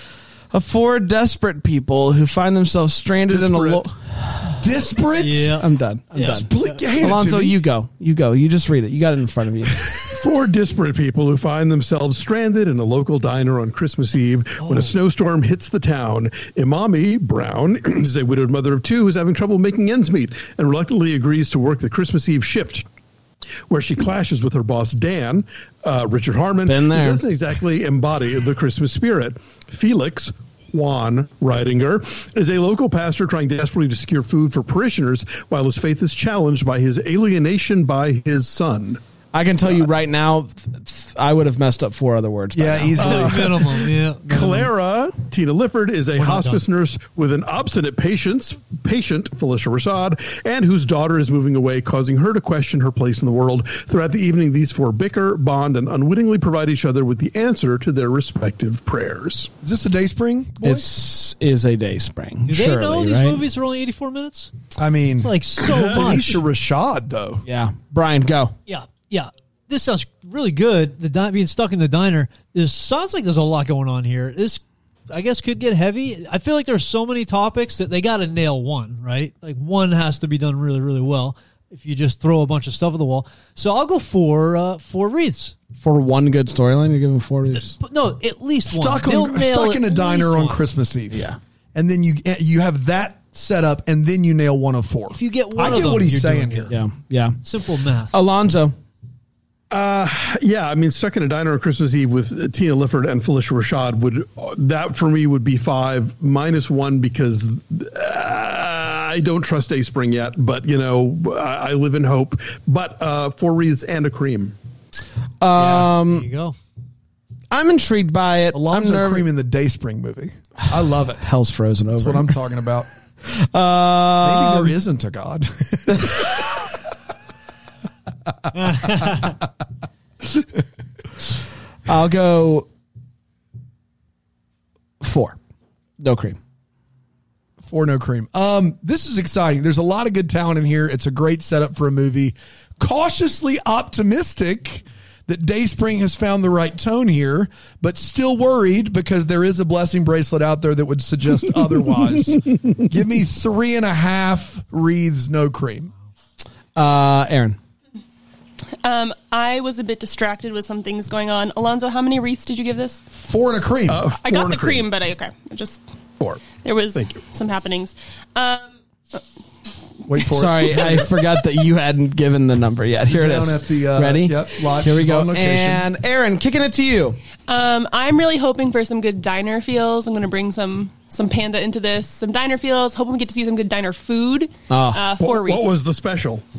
of four desperate people who find themselves stranded in a. Lo- Disparate. Disparate. Yeah. I'm done. I'm Yeah. done. Blick, hand it to Alonzo, me. you go. You go. You just read it. You got it in front of you. Four disparate people who find themselves stranded in a local diner on Christmas Eve Oh. when a snowstorm hits the town. Imami Brown is a widowed mother of two who's having trouble making ends meet and reluctantly agrees to work the Christmas Eve shift. Where she clashes with her boss Dan, uh, Richard Harmon, Been there. who doesn't exactly embody the Christmas spirit. Felix Juan Reidinger is a local pastor trying desperately to secure food for parishioners while his faith is challenged by his alienation by his son. I can tell you right now, th- th- I would have messed up four other words. by now. easily. minimum, yeah. Clara Tina Lifford is a not hospice nurse with an obstinate patient's patient, Felicia Rasad, and whose daughter is moving away, causing her to question her place in the world. Throughout the evening, these four bicker, bond, and unwittingly provide each other with the answer to their respective prayers. Is this a day spring? Boy? It's is a day spring. Do they surely, know these right? movies are only 84 minutes? I mean, It's like so much. Felicia Rashad though. Yeah, Brian, go. Yeah, yeah. This sounds really good. The di- being stuck in the diner. This sounds like there's a lot going on here. This, I guess, could get heavy. I feel like there's so many topics that they got to nail one, right? Like one has to be done really, really well. If you just throw a bunch of stuff at the wall, so I'll go for uh, four wreaths. For one good storyline, you're giving four reviews. But no, at least Stuck, one. They'll on, nail stuck in a at diner least on one. Christmas Eve. Yeah. and then you eh, you have that set up, and then you nail one of four. If you get one I of get them, what he's you're saying doing here. it. Yeah, yeah. Simple math. Alonzo, Yeah, I mean, stuck in a diner on Christmas Eve with uh, Tina Lifford and Felicia Rashad would that for me would be five minus one because uh, I don't trust A Spring yet, but you know I, I live in hope. But uh, four wreaths and a cream. Um, there you go. I'm intrigued by it. Alonzo I'm nervous. Cream in the Day Spring movie. I love it. Hell's frozen over. That's what I'm talking about. Uh, Maybe there isn't a God. I'll go four. No cream. For no cream. Um, this is exciting. There's a lot of good talent in here. It's a great setup for a movie. Cautiously optimistic that Dayspring has found the right tone here, but still worried because there is a blessing bracelet out there that would suggest otherwise. Give me three and a half wreaths, no cream. Uh, Aaron, Um, I was a bit distracted with some things going on. Alonzo, how many wreaths did you give this? Four and a cream. I got the cream, but I okay. I just Four. there was Thank you. some happenings. Um, Wait for sorry, I forgot that you hadn't given the number yet. Here it Down is. at the, uh, Ready? yep, lodge. Here we She's on go. location. And Aaron, kicking it to you. um, I'm really hoping for some good diner feels. I'm going to bring some some panda into this. Some diner feels. Hoping we get to see some good diner food. uh, four Ah. What, wreaths. what was the special?